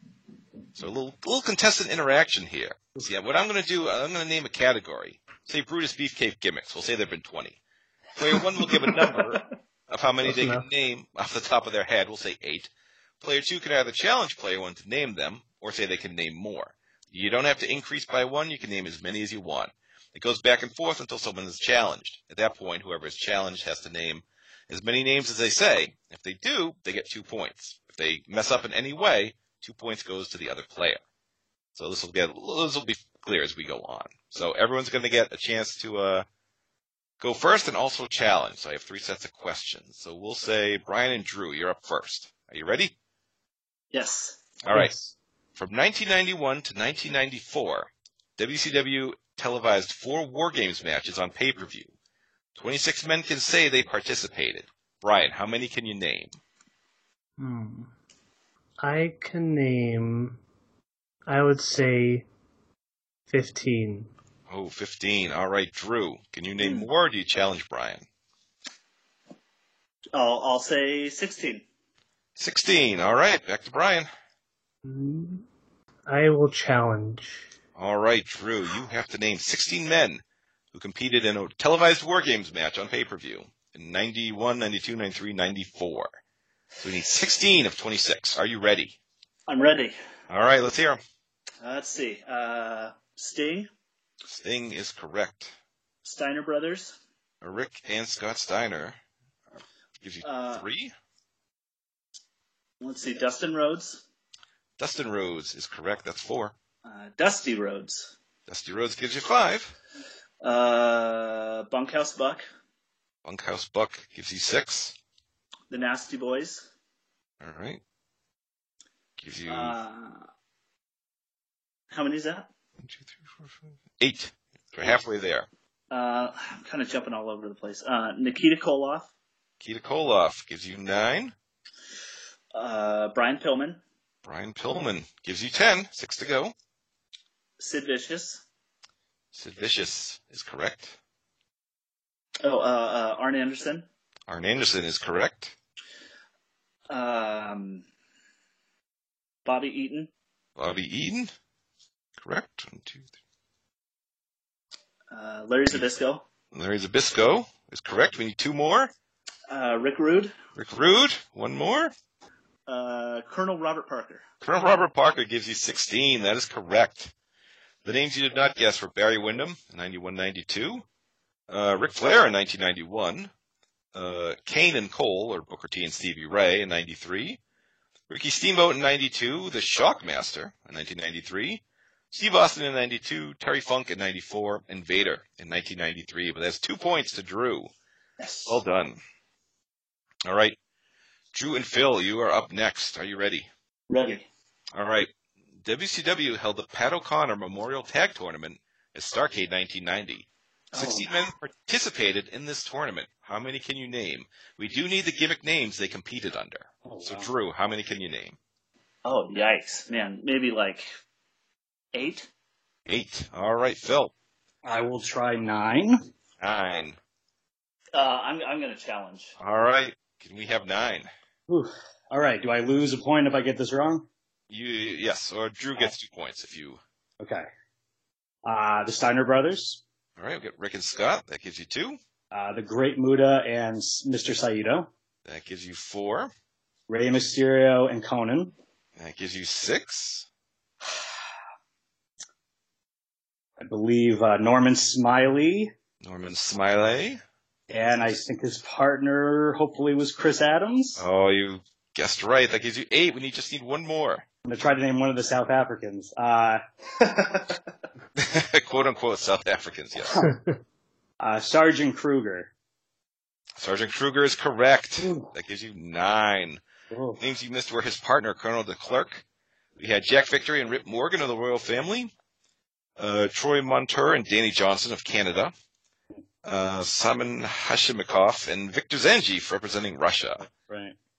So a little, little contestant interaction here. So yeah, what I'm going to do, I'm going to name a category. Say Brutus Beefcake gimmicks. We'll say there've been 20. Player one will give a number of how many Close they can enough. name off the top of their head. We'll say eight. Player two can either challenge player one to name them or say they can name more. You don't have to increase by one. You can name as many as you want. It goes back and forth until someone is challenged. At that point, whoever is challenged has to name as many names as they say. If they do, they get two points. If they mess up in any way, two points goes to the other player. So this will get this will be clear as we go on. So everyone's going to get a chance to uh, go first and also challenge. So I have three sets of questions. So we'll say Brian and Drew, you're up first. Are you ready? Yes. All right. From 1991 to 1994, WCW televised four War Games matches on pay-per-view. 26 men can say they participated. Brian, how many can you name? Hmm. I can name, I would say, 15. Oh, 15. All right, Drew. Can you name Hmm. more or do you challenge Brian? I'll, I'll say 16. 16. All right, back to Brian. Hmm. I will challenge. All right, Drew. You have to name 16 men who competed in a televised War Games match on pay-per-view in 91, 92, 93, 94. So we need 16 of 26. Are you ready? I'm ready. All right, let's hear 'em. Uh, let's see. Uh, Sting, Sting is correct. Steiner Brothers, Rick and Scott Steiner. Gives you Uh, three. let's see, Dustin Rhodes, Dustin Rhodes is correct. That's four. uh, Dusty Rhodes, Dusty Rhodes gives you five. uh, Bunkhouse Buck, Bunkhouse Buck gives you six. The Nasty Boys, All right. Gives you uh, how many is that? one, two, three, four, five, eight. So we're halfway there. Uh, I'm kind of jumping all over the place. Uh, Nikita Koloff, Kita Koloff gives you nine. uh, Brian Pillman, Brian Pillman gives you ten. Six to go. Sid Vicious, Sid Vicious is correct. oh, uh, uh, Arn Anderson, Arn Anderson is correct. um, Bobby Eaton, Bobby Eaton, correct. One, two, uh, Larry Zabisco, three. Larry Zabisco is correct. We need two more. uh, Rick Rude, Rick Rude, one more. uh, Colonel Robert Parker. Colonel Robert Parker gives you 16. That is correct. The names you did not guess were Barry Windham, 91 92, uh, Ric Flair in 1991, uh, Kane and Cole, or Booker T and Stevie Ray in 93, Ricky Steamboat in 92, The Shockmaster in 1993, Steve Austin in 92, Terry Funk in 94, and Vader in 1993. But that's two points to Drew. Yes. Well done. All right. Drew and Phil, you are up next. Are you ready? Ready. All right. WCW held the Pat O'Connor Memorial Tag Tournament at Starcade 1990. Oh. Oh. 60 men participated in this tournament. How many can you name? We do need the gimmick names they competed under. Oh, So, wow. Drew, how many can you name? Oh, yikes. Man, maybe like eight? Eight. All right, Phil. I will try nine. Nine. Uh, I'm, I'm going to challenge. All right. Can we have nine? Whew. All right. Do I lose a point if I get this wrong? You yes, or Drew gets two points if you. Okay. Uh, the Steiner brothers, All right, we got Rick and Scott. That gives you two. uh, the Great Muda and S- Mr. Saito, That gives you four. Rey Mysterio and Conan. That gives you six. I believe uh, Norman Smiley, Norman Smiley. and I think his partner hopefully was Chris Adams. Oh, you guessed right. That gives you eight. We need just need one more. I'm gonna try to name one of the South Africans. Uh, Quote unquote South Africans, yes. uh, Sergeant Kruger. Sergeant Kruger is correct. Ooh. That gives you nine. Ooh. Names you missed were his partner, Colonel de Klerk. We had Jack Victory and Rip Morgan of the Royal Family. Uh, Troy Montour and Danny Johnson of Canada. Uh, Simon Hashimikov and Victor Zenji for representing Russia. Right.